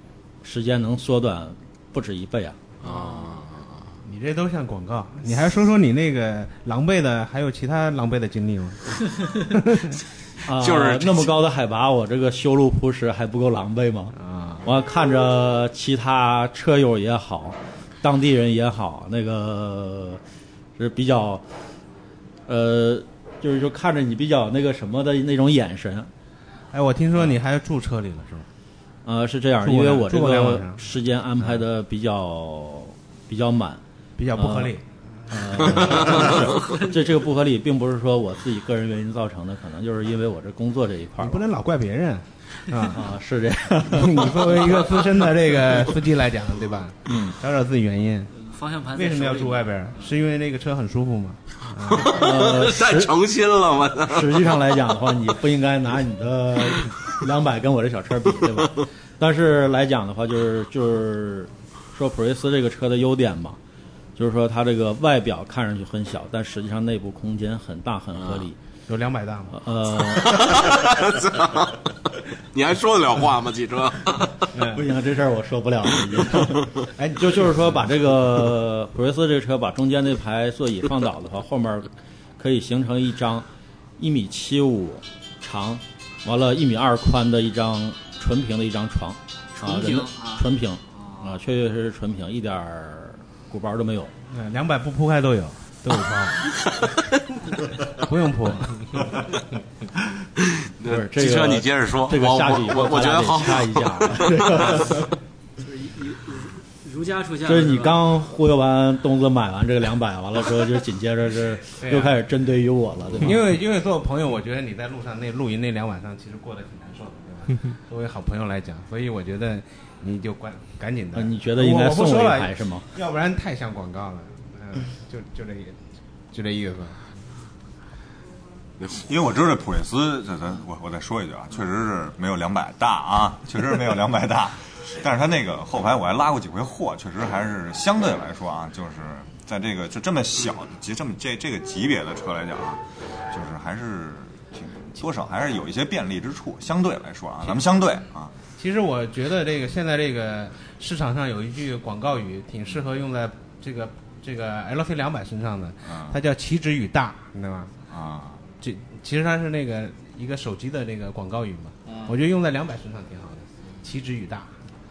时间能缩短不止一倍啊。你这都像广告。你还说说你那个狼狈的，还有其他狼狈的经历吗？啊，就是那么高的海拔，我这个修路铺石还不够狼狈吗？啊，我看着其他车友也好，当地人也好，那个是比较，呃，就是说看着你比较那个什么的那种眼神，哎，我听说你还住车里了是吗？呃，是这样，住过因为两我这住过两晚个上时间安排的比较比较满， 比较不合嗯理。呃，是这这个不合理，并不是说我自己个人原因造成的，可能就是因为我这工作这一块你儿不能老怪别人啊！啊，是这样， 你作为一个资深的这个司机来讲，对吧？嗯，找找自己原因，方向盘为什么要住外？边儿？是因为那个车很舒服吗？呃， 太诚心了，我 操！实际上来讲的话，你不应该拿你的两百跟我这小车比，对吧？但是来讲的话，就是就是说普锐斯这个车的优点嘛，就是说它这个外表看上去很小，但实际上内部空间很大，很合理。有两百大吗？呃，你还说得了话吗？汽车？不行，这事儿我说不了了已经。 哎，就就是说，把这个普锐斯这个车，把中间那排座椅放倒的话，后面可以形成一张一米七五长，完了，一米二宽的一张纯平的一张床，啊纯，平人的啊纯平啊，确确实实纯平，一点儿鼓包都没有。嗯，两百不铺开都有，都有 包，不用铺。 不是这个汽车，你接着说。这个我下去以哦我后我我觉得好。掐一下。 这个就是一一儒家出家，就是你刚忽悠完东子买完这个两百，完了之后，就紧接着是对啊又开始针对于我了，对吧？因为因为做朋友，我觉得你在路上那露营那两晚上，其实过得挺难受的， 对吧？作为好朋友来讲，所以我觉得你就赶赶紧啊的。你觉得应该我送不我说一了台是吗？要不然太像广告了。嗯，就就这意，就这意思。因为我知道这普锐斯，这咱我我再说一句啊，确实是没有两百大啊，确实是没有两百大，但是它那个后排我还拉过几回货，确实还是相对来说啊，就是在这个就这么小级这么这这个级别的车来讲啊，就是还是挺多少还是有一些便利之处，相对来说啊，咱们相对啊，其实我觉得这个现在这个市场上有一句广告语，挺适合用在这个这个 L C 两百身上的，它叫“岂止雨大”，你知道吗？啊，这其实它是那个一个手机的那个广告语嘛，我觉得用在两百身上挺好的，“岂止雨大